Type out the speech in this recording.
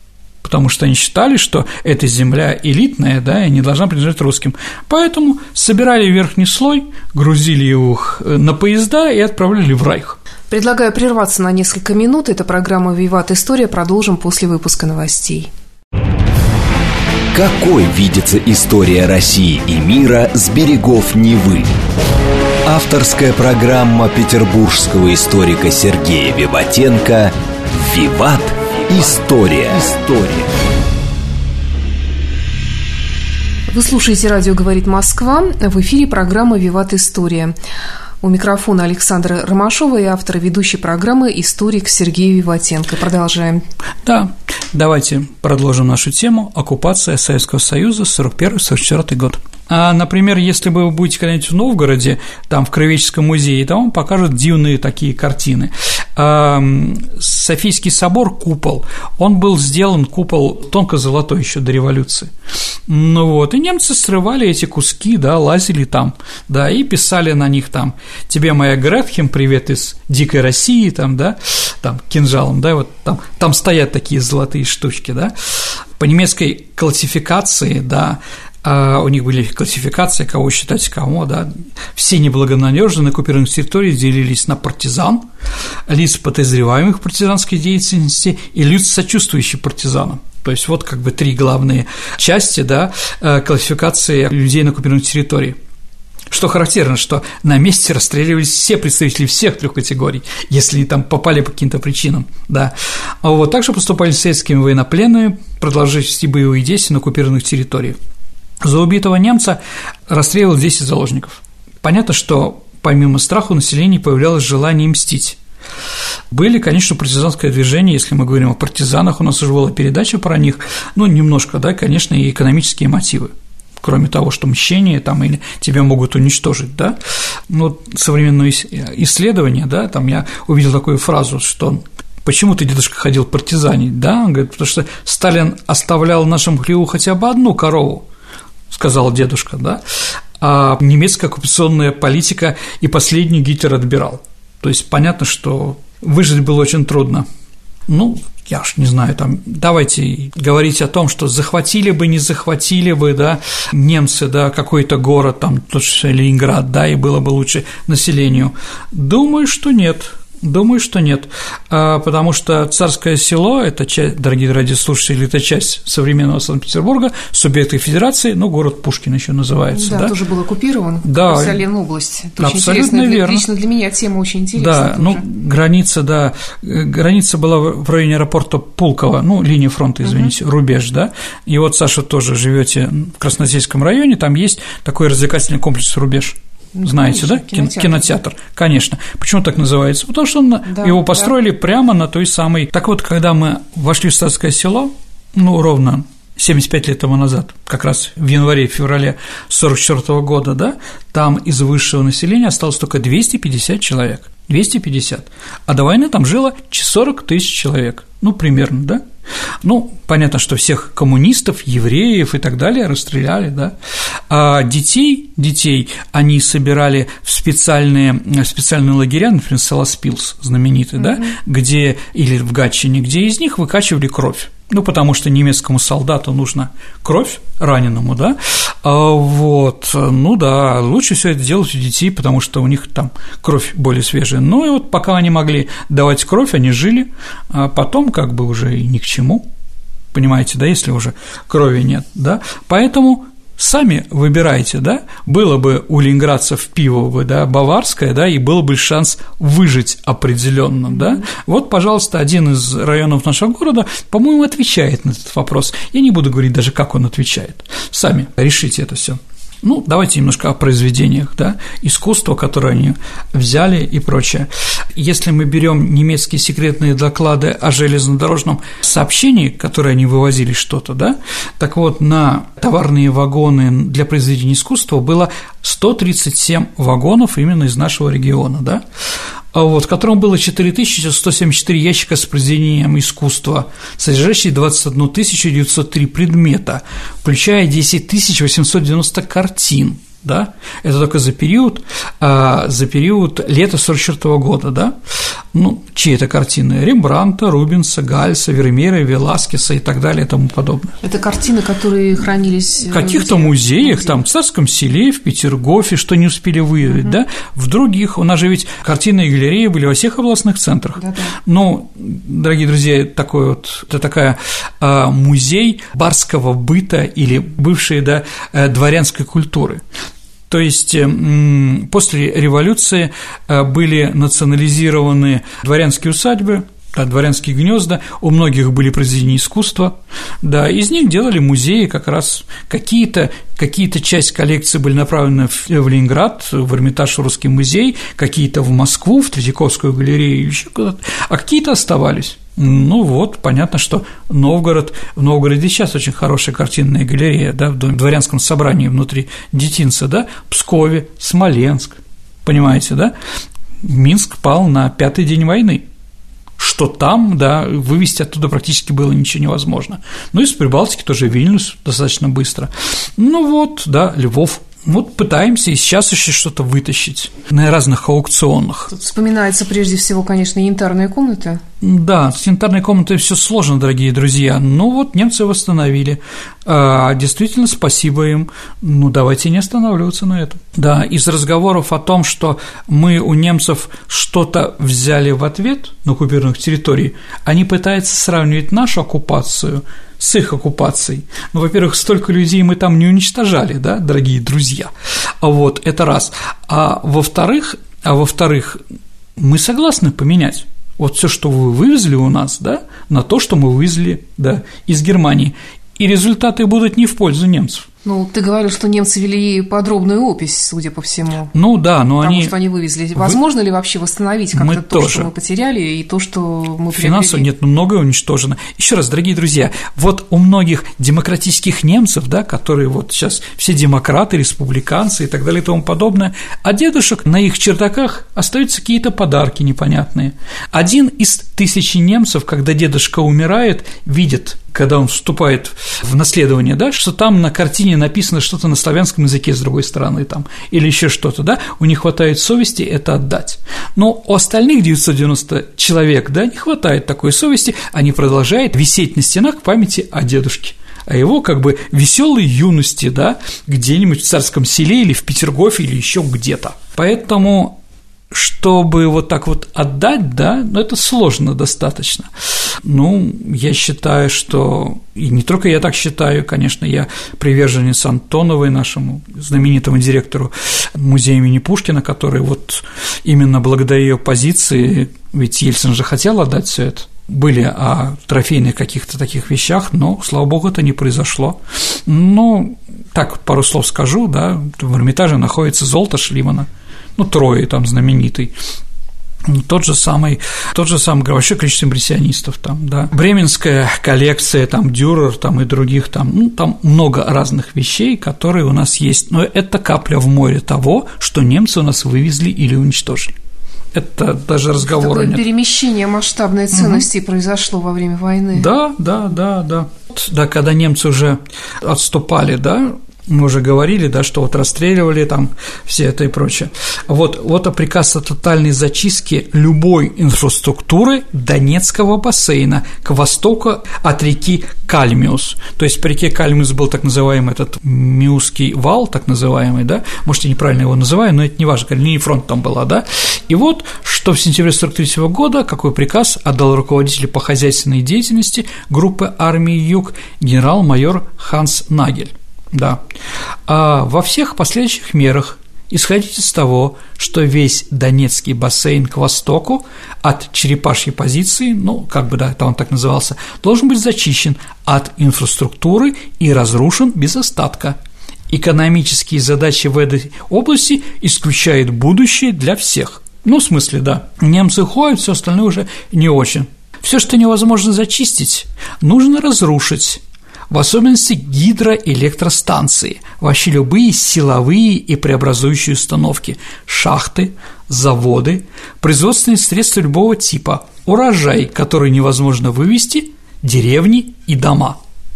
потому что они считали, что эта земля элитная, да, и не должна принадлежать русским. Поэтому собирали верхний слой, грузили его на поезда и отправляли в Райх. Предлагаю прерваться на несколько минут. Это программа «Виват История». Продолжим после выпуска новостей. Какой видится история России и мира с берегов Невы? Авторская программа петербургского историка Сергея Виватенко «Виват. История». История. Вы слушаете «Радио говорит Москва». В эфире программа «Виват История». У микрофона Александра Ромашова и автор ведущей программы историк Сергей Виватенко. Продолжаем. Да, давайте продолжим нашу тему «Оккупация Советского Союза 41-44 год». А, например, если бы вы будете когда-нибудь в Новгороде, там в Кровеческом музее, там вам покажут дивные такие картины. А, Софийский собор, купол, он был сделан, купол тонко-золотой еще до революции. Ну вот, и немцы срывали эти куски, да, лазили там, да, и писали на них там «Тебе, моя Гретхем, привет из дикой России», там, да, там, кинжалом, да, вот там, там стоят такие золотые штучки, да, по немецкой классификации, да, у них были классификации, кого считать кому, да. Все неблагонадежные на оккупированных территориях делились на партизан, лиц, подозреваемых в партизанской деятельности и лиц, сочувствующих партизанам. То есть вот как бы три главные части да, э, классификации людей на оккупированной территории. Что характерно, что на месте расстреливались все представители всех трех категорий, если там попали по каким-то причинам, да. А вот также поступали с советскими военнопленными, продолжали вести боевые действия на оккупированных территориях. За убитого немца расстреливал 10 заложников. Понятно, что помимо страха у населения появлялось желание мстить. Были, конечно, партизанское движение, если мы говорим о партизанах, у нас уже была передача про них, ну, немножко, да, конечно, и экономические мотивы кроме того, что мщение там или тебя могут уничтожить, да. Ну, современное исследование, да, там я увидел такую фразу, что Почему ты, дедушка, ходил партизанить, да? Он говорит, потому что Сталин оставлял в нашем хлеву хотя бы одну корову, сказал дедушка, да, а немецкая оккупационная политика и последний Гитлер отбирал. То есть понятно, что выжить было очень трудно. Ну, я уж не знаю, там, давайте говорить о том, что захватили бы, не захватили бы, да, немцы, да, какой-то город, там, тот же Ленинград, да, и было бы лучше населению. Думаю, что нет. Думаю, что нет, а, потому что царское село – это часть, дорогие радиослушатели, это часть современного Санкт-Петербурга, субъекты федерации, ну, город Пушкин еще называется. Да, да? тоже был оккупирован, да, Сален область. Это абсолютно очень верно. Лично для меня тема очень интересная. Да, тоже. ну, граница, да, граница была в районе аэропорта Пулково, ну, линия фронта, извините, угу. рубеж, да, и вот, Саша, тоже живете в Красносельском районе, там есть такой развлекательный комплекс «Рубеж», Знаете, конечно, да? Кинотеатр. кинотеатр, конечно. Почему так называется? Потому что он, да, его построили да. прямо на той самой. Так вот, когда мы вошли в Статское село, ну, ровно 75 лет тому назад, как раз в январе-феврале 44 года, да, там из высшего населения осталось только 250 человек. 250. А до войны там жило 40 тысяч человек. Ну, примерно, да? Ну, понятно, что всех коммунистов, евреев и так далее расстреляли, да. А детей, детей они собирали в специальные, в специальные лагеря, например, Саласпилс знаменитый, mm-hmm. да, где, или в Гатчине, где из них выкачивали кровь ну, потому что немецкому солдату нужна кровь раненому, да, а, вот, ну да, лучше все это делать у детей, потому что у них там кровь более свежая, ну и вот пока они могли давать кровь, они жили, а потом как бы уже и ни к чему, понимаете, да, если уже крови нет, да, поэтому сами выбирайте, да, было бы у ленинградцев пиво бы, да, баварское, да, и был бы шанс выжить определенно, да. Вот, пожалуйста, один из районов нашего города, по-моему, отвечает на этот вопрос. Я не буду говорить даже, как он отвечает. Сами решите это все. Ну, давайте немножко о произведениях, да, искусство, которое они взяли и прочее. Если мы берем немецкие секретные доклады о железнодорожном сообщении, которые они вывозили что-то, да, так вот, на товарные вагоны для произведения искусства было 137 вагонов именно из нашего региона, да, вот, в котором было 4174 ящика с произведением искусства, содержащие 21 903 предмета, включая 10 890 картин – да, это только за период, а, за период лета 44 года, да, ну, чьи это картины? Рембранта, Рубинса, Гальса, Вермеера, Веласкеса и так далее и тому подобное. Это картины, которые хранились в каких-то музеях, музее. там, в Царском селе, в Петергофе, что не успели выявить, угу. да, в других, у нас же ведь картины и галереи были во всех областных центрах, да -да. но, дорогие друзья, такой вот, это такая а, музей барского быта или бывшей, да, э, дворянской культуры, то есть эм, после революции э, были национализированы дворянские усадьбы, да, дворянские гнезда, у многих были произведения искусства, да, из них делали музеи как раз какие-то какие-то часть коллекции были направлены в, в Ленинград, в Эрмитаж Русский музей, какие-то в Москву, в Третьяковскую галерею, еще куда-то, а какие-то оставались. Ну вот, понятно, что Новгород, в Новгороде сейчас очень хорошая картинная галерея, да, в дворянском собрании внутри детинца, да, Пскове, Смоленск, понимаете, да, Минск пал на пятый день войны, что там, да, вывести оттуда практически было ничего невозможно. Ну, из Прибалтики тоже Вильнюс достаточно быстро. Ну вот, да, Львов вот пытаемся и сейчас еще что-то вытащить на разных аукционах. Тут вспоминается прежде всего, конечно, янтарная комната. Да, с янтарной комнатой все сложно, дорогие друзья. Ну вот немцы восстановили. А, действительно, спасибо им. Ну, давайте не останавливаться на этом. Да, из разговоров о том, что мы у немцев что-то взяли в ответ на оккупированных территорий, они пытаются сравнивать нашу оккупацию с их оккупацией. Ну, во-первых, столько людей мы там не уничтожали, да, дорогие друзья. А вот это раз. А во-вторых, а во-вторых, мы согласны поменять вот все, что вы вывезли у нас, да, на то, что мы вывезли, да, из Германии. И результаты будут не в пользу немцев. Ну, ты говорил, что немцы вели подробную опись, судя по всему. Ну да, но потому они... что они вывезли. Возможно Вы... ли вообще восстановить как-то то, тоже. что мы потеряли, и то, что мы Финансово нет, ну, многое уничтожено. Еще раз, дорогие друзья, вот у многих демократических немцев, да, которые вот сейчас все демократы, республиканцы и так далее и тому подобное, а дедушек на их чердаках остаются какие-то подарки непонятные. Один из тысячи немцев, когда дедушка умирает, видит когда он вступает в наследование, да, что там на картине написано что-то на славянском языке с другой стороны там, или еще что-то, да, у них хватает совести это отдать. Но у остальных 990 человек, да, не хватает такой совести, они продолжают висеть на стенах памяти о дедушке о его как бы веселой юности, да, где-нибудь в царском селе или в Петергофе или еще где-то. Поэтому чтобы вот так вот отдать, да, ну, это сложно достаточно. Ну, я считаю, что, и не только я так считаю, конечно, я приверженец Антоновой, нашему знаменитому директору музея имени Пушкина, который вот именно благодаря ее позиции, ведь Ельцин же хотел отдать все это, были о трофейных каких-то таких вещах, но, слава богу, это не произошло. Ну, так пару слов скажу, да, в Эрмитаже находится золото Шлимана – ну, Трое там знаменитый, тот же самый, тот же самый, вообще количество импрессионистов там, да, бременская коллекция, там, Дюрер, там, и других, там, ну, там много разных вещей, которые у нас есть, но это капля в море того, что немцы у нас вывезли или уничтожили. Это даже разговора Такое нет. перемещение масштабной ценности угу. произошло во время войны. Да, да, да, да. Да, когда немцы уже отступали, да, мы уже говорили, да, что вот расстреливали там все это и прочее. Вот, вот приказ о тотальной зачистке любой инфраструктуры Донецкого бассейна к востоку от реки Кальмиус. То есть по реке Кальмиус был так называемый этот Миусский вал, так называемый, да, может, я неправильно его называю, но это не важно, линия фронта там была, да, и вот, что в сентябре 43 года, какой приказ отдал руководитель по хозяйственной деятельности группы армии Юг генерал-майор Ханс Нагель. Да. А во всех последующих мерах исходить из того, что весь Донецкий бассейн к востоку от черепашьей позиции, ну, как бы, да, это он так назывался, должен быть зачищен от инфраструктуры и разрушен без остатка. Экономические задачи в этой области исключают будущее для всех. Ну, в смысле, да. Немцы ходят, все остальное уже не очень. Все, что невозможно зачистить, нужно разрушить в особенности гидроэлектростанции, вообще любые силовые и преобразующие установки, шахты, заводы, производственные средства любого типа, урожай, который невозможно вывести, деревни и дома.